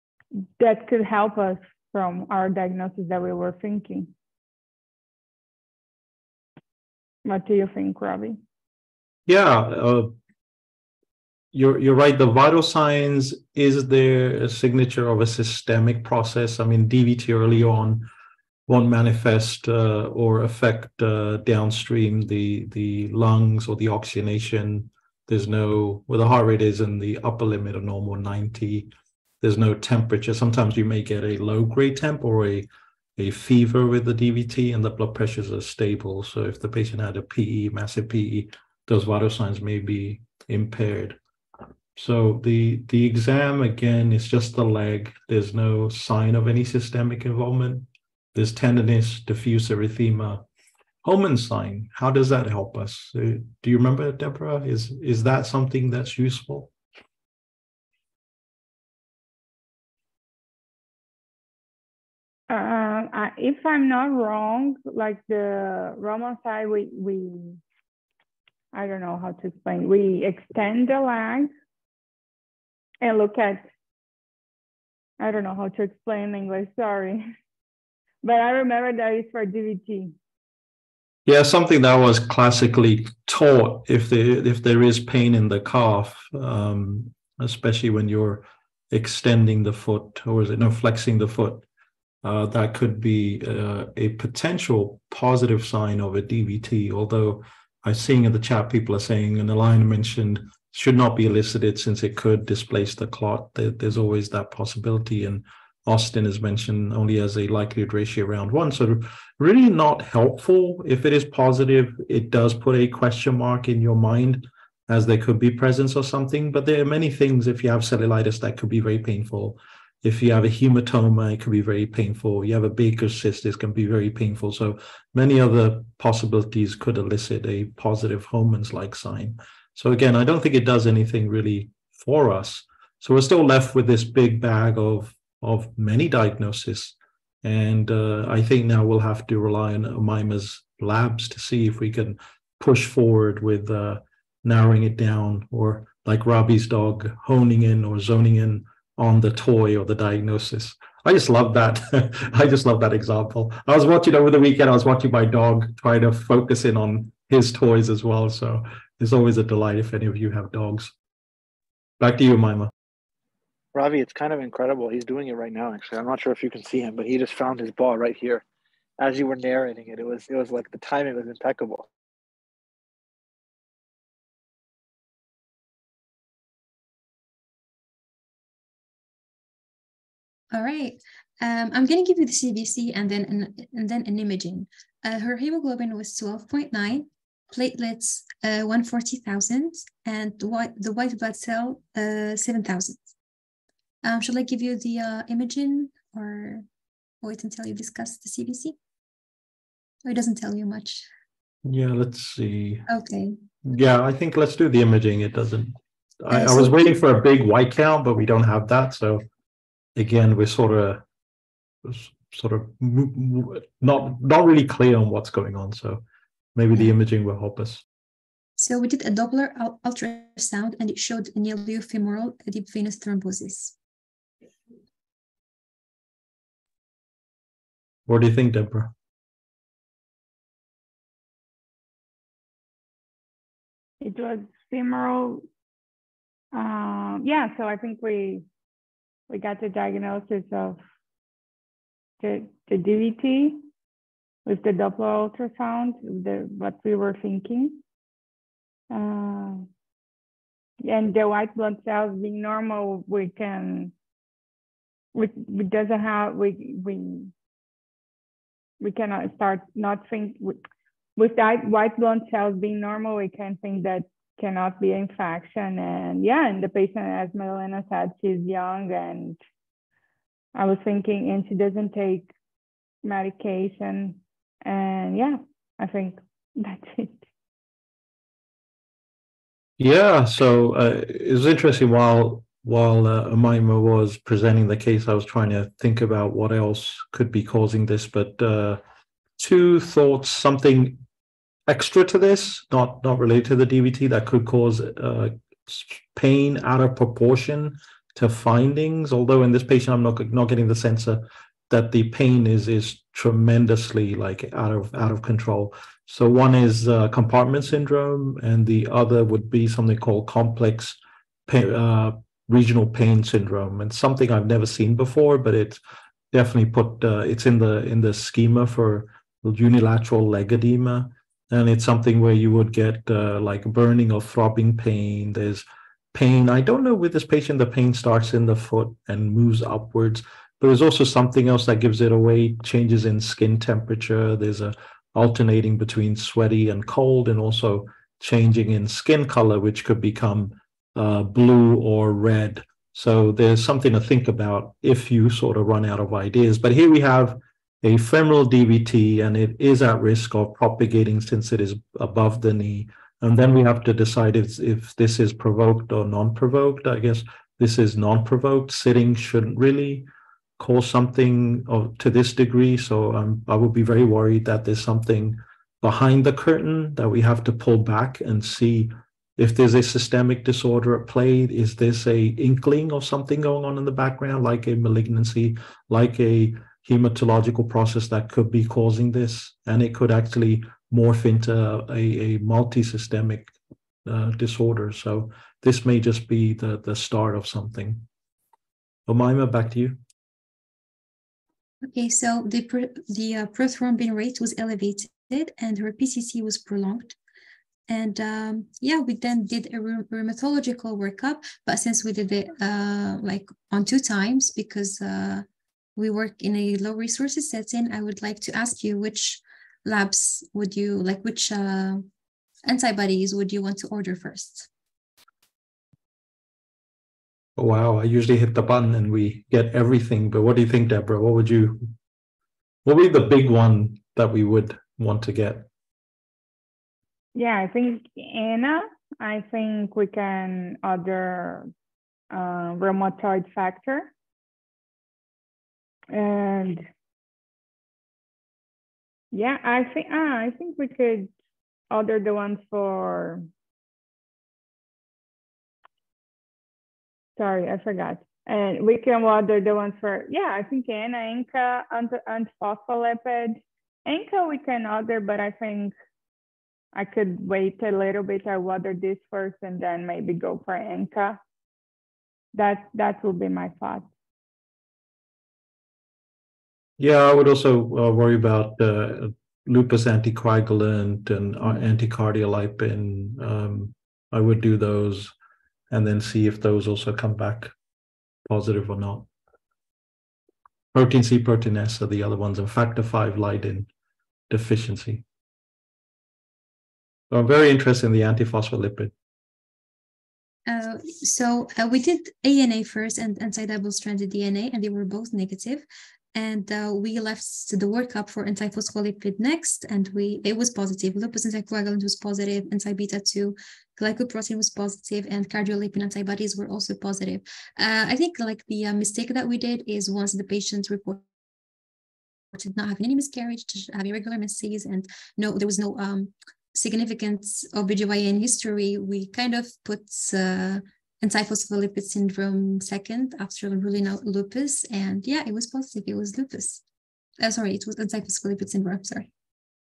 that could help us from our diagnosis that we were thinking. What do you think, Robbie? Yeah, uh, you're you're right. The vital signs is there a signature of a systemic process? I mean, DVT early on won't manifest uh, or affect uh, downstream the the lungs or the oxygenation. There's no well, the heart rate is in the upper limit of normal, 90. There's no temperature. Sometimes you may get a low grade temp or a a fever with the DVT, and the blood pressures are stable. So if the patient had a PE, massive PE, those vital signs may be impaired. So the the exam again is just the leg. There's no sign of any systemic involvement. There's tenderness, diffuse erythema. Homan sign. How does that help us? Uh, do you remember, Deborah? Is is that something that's useful? Uh, if I'm not wrong, like the Roman side, we we I don't know how to explain. We extend the leg and look at, I don't know how to explain English, sorry. But I remember that is for DVT. Yeah, something that was classically taught if there if there is pain in the calf, um, especially when you're extending the foot or is it no flexing the foot, uh, that could be uh, a potential positive sign of a DVT. Although I'm seeing in the chat people are saying, and Elaine mentioned should not be elicited since it could displace the clot. there's always that possibility. And Austin is mentioned only as a likelihood ratio around one. So really not helpful. If it is positive, it does put a question mark in your mind as there could be presence or something. But there are many things if you have cellulitis that could be very painful. If you have a hematoma, it can be very painful. You have a Baker's cyst, it can be very painful. So many other possibilities could elicit a positive Homan's-like sign. So again, I don't think it does anything really for us. So we're still left with this big bag of of many diagnoses. And uh, I think now we'll have to rely on Umaima's labs to see if we can push forward with uh, narrowing it down, or like Robbie's dog, honing in or zoning in on the toy or the diagnosis. I just love that. I just love that example. I was watching over the weekend, I was watching my dog try to focus in on his toys as well. So it's always a delight if any of you have dogs. Back to you, Mima. Ravi, it's kind of incredible. He's doing it right now, actually. I'm not sure if you can see him, but he just found his ball right here. As you were narrating it, it was it was like the timing was impeccable. All right. Um, I'm going to give you the CBC and then an, and then an imaging. Uh, her hemoglobin was 12.9, platelets uh, 140,000, and the white, the white blood cell uh, 7,000. Um, shall I give you the uh, imaging or wait until you discuss the CBC? Or it doesn't tell you much? Yeah, let's see. Okay. Yeah, I think let's do the imaging. It doesn't. I, I was waiting for a big white count, but we don't have that. So again, we're sort of sort of not not really clear on what's going on. So maybe the imaging will help us. So we did a Doppler ultrasound and it showed an iliofemoral deep venous thrombosis. What do you think, Deborah? It was femoral. Uh, yeah, so I think we we got the diagnosis of the, the DVT with the Doppler ultrasound, the, what we were thinking. Uh, and the white blood cells being normal, we can, we, we doesn't have, we, we, we cannot start not think, with, with that white blood cells being normal, we can think that cannot be an infection. And yeah, and the patient, as Melena said, she's young and I was thinking, and she doesn't take medication. And yeah, I think that's it. Yeah, so uh, it was interesting while while uh, Umaima was presenting the case, I was trying to think about what else could be causing this. But uh, two thoughts: something extra to this, not not related to the DVT, that could cause uh, pain out of proportion to findings. Although in this patient, I'm not not getting the sense of, that the pain is is tremendously like out of out of control. So one is uh, compartment syndrome, and the other would be something called complex pain, uh, regional pain syndrome, and something I've never seen before, but it's definitely put uh, it's in the in the schema for unilateral leg edema and it's something where you would get uh, like burning or throbbing pain. There's pain. I don't know with this patient, the pain starts in the foot and moves upwards, but there's also something else that gives it away. Changes in skin temperature. There's a alternating between sweaty and cold, and also changing in skin color, which could become uh, blue or red. So there's something to think about if you sort of run out of ideas. But here we have a femoral DVT and it is at risk of propagating since it is above the knee. And then we have to decide if, if this is provoked or non-provoked. I guess this is non-provoked. Sitting shouldn't really cause something of, to this degree. So um, I would be very worried that there's something behind the curtain that we have to pull back and see if there's a systemic disorder at play. Is this a inkling of something going on in the background, like a malignancy, like a hematological process that could be causing this, and it could actually morph into a, a multi-systemic uh, disorder. So this may just be the, the start of something. Omaima, back to you. Okay, so the the uh, prothrombin rate was elevated and her PCC was prolonged. And um, yeah, we then did a rheumatological workup, but since we did it uh, like on two times because uh, we work in a low resources setting, I would like to ask you which labs would you like, which uh, antibodies would you want to order first? Wow, I usually hit the button and we get everything. But what do you think, Deborah? What would you, what would be the big one that we would want to get? Yeah, I think ANA, I think we can order uh, rheumatoid factor and Yeah, I think ah, I think we could order the ones for. Sorry, I forgot. And we can order the ones for yeah, I think ANA, ANCA, and and phospholipid. ANCA we can order, but I think I could wait a little bit. I order this first and then maybe go for ANCA. That that will be my thought. Yeah, I would also uh, worry about uh, lupus anticoagulant and uh, anticardiolipin. Um, I would do those and then see if those also come back positive or not. Protein C, protein S are the other ones, and factor V Leiden deficiency. So I'm very interested in the antiphospholipid. Uh, so uh, we did ANA first and anti-double-stranded DNA, and they were both negative and uh, we left the workup for antiphospholipid next, and we it was positive. Lupus anticoagulant was positive, anti-beta two, glycoprotein was positive, and cardiolipin antibodies were also positive. Uh, I think like the uh, mistake that we did is once the patient reported not having any miscarriage, having regular menses, and no, there was no um, significant OBGYN history, we kind of put uh, antiphospholipid syndrome second after ruling out lupus. And yeah, it was positive. It was lupus. Uh, sorry, it was antiphospholipid syndrome. Sorry.